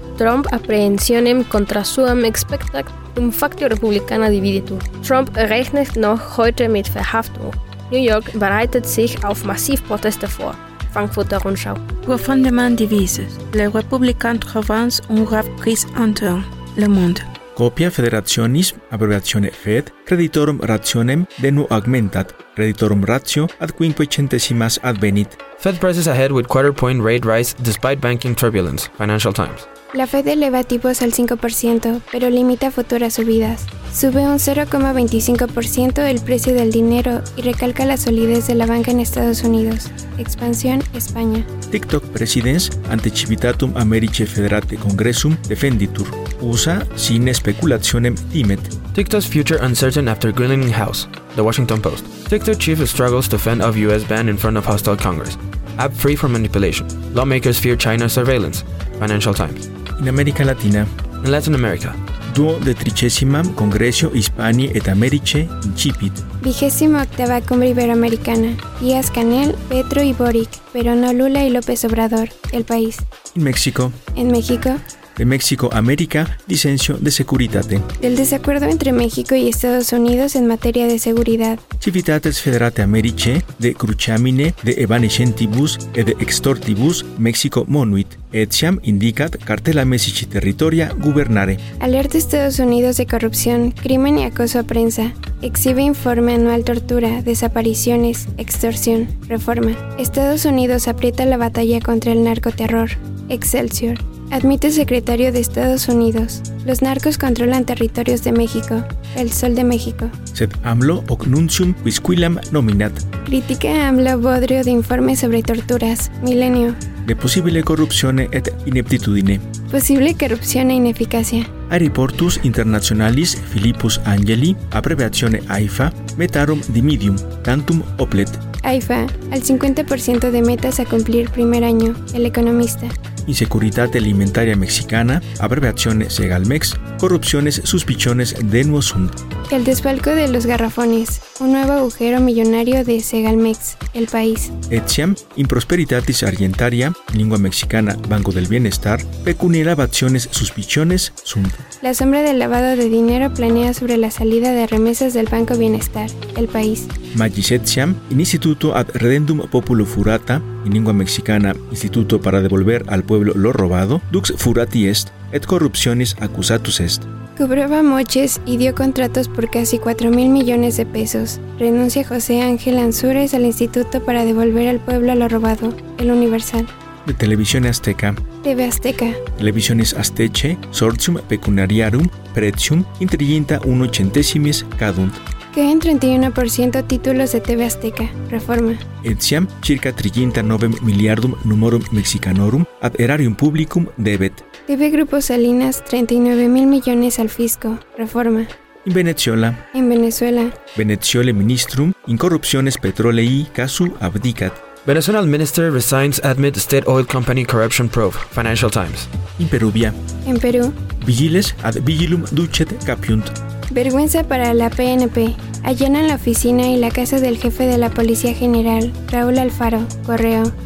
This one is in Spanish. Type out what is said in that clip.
Trump apprehensionem contra suam expectat um factio republicana dividitur. Trump rechnet noch heute mit Verhaftung. New York bereitet sich auf Massivproteste vor. Frankfurter Rundschau. Profondément divises, les républicains traversent un grave crise interne. Le Monde. Copia federationis abbreviatione FED creditorum rationem de nu augmentat creditorum ratio ad quinque centesimas advenit. Fed prices ahead with quarter point rate rise despite banking turbulence, Financial Times. La Fed eleva tipos al 5%, pero limita futuras subidas. Sube un 0,25% el precio del dinero y recalca la solidez de la banca en Estados Unidos. Expansión España. TikTok presidens antecipitatum americe federate congressum defenditur. USA sine speculationem timet. TikTok's future uncertain after grilling House, The Washington Post. TikTok chief struggles to fend off US ban in front of hostile Congress. App free from manipulation. Lawmakers fear China's surveillance, Financial Times. In América Latina, In Latin America, duo de tricesimam congressio hispani et americe incipit. Vigésima octava cumbre iberoamericana. Díaz Canel, Petro y Boric, pero no Lula y López Obrador. El país. In México, En México, de México América licencio de securitate. del desacuerdo entre México y Estados Unidos en materia de seguridad. Civitates federate americe de cruchamine de evanescentibus et de extortibus Mexico monuit. Etiam indicat cartela messici territoria gubernare. Alerta a Estados Unidos de corrupción, crimen y acoso a prensa. Exhibe informe anual tortura, desapariciones, extorsión, reforma. Estados Unidos aprieta la batalla contra el narcoterror. Excelsior. Admite secretario de Estados Unidos. Los narcos controlan territorios de México. El Sol de México. Sed amlo hoc nuncium quisquilam nominat. Critica a AMLO Bodrio de informe sobre torturas. Milenio. De possibile corruptione et ineptitudine. Posible corrupción e ineficacia. Aeroportus Internationalis Philippus Angeli, abbreviatione AIFA, metarum dimidium, tantum oplet. AIFA. Al 50% de metas a cumplir primer año. El Economista. Insecuritate alimentaria mexicana, abreviación Segalmex, corrupciones suspiciones denuo sunt. El desfalco de los garrafones, un nuevo agujero millonario de Segalmex, el país. Etiam, improsperitatis argentaria, lengua mexicana, Banco del Bienestar, pecunierabaciones suspiciones sunt. La sombra del lavado de dinero planea sobre la salida de remesas del Banco Bienestar, el país. Magis etiam, in instituto ad redendum populo furata, en lengua mexicana, instituto para devolver al pueblo lo robado, dux furati est, et corruptionis accusatus est. Cobraba moches y dio contratos por casi 4 mil millones de pesos. Renuncia José Ángel Ansúrez al instituto para devolver al pueblo lo robado, el Universal. De televisión azteca, TV Azteca, Televisiones Azteche, Sortium Pecunariarum, Pretium, Intriginta 1 centesimis cadunt. que en 31% títulos de TV Azteca, Reforma. Etiam circa triginta novem miliardum numorum mexicanorum ad erarium publicum debet. TV Grupo Salinas, 39 mil millones al fisco, Reforma. In Veneziola, En Venezuela, Veneziole ministrum in corruptiones petrolei casu abdicat. Venezuelan minister resigns amid state oil company corruption probe, Financial Times. In Peruvia, en Perú, vigiles ad vigilum ducet capiunt. Vergüenza para la PNP. Allanan la oficina y la casa del jefe de la Policía General, Raúl Alfaro, Correo.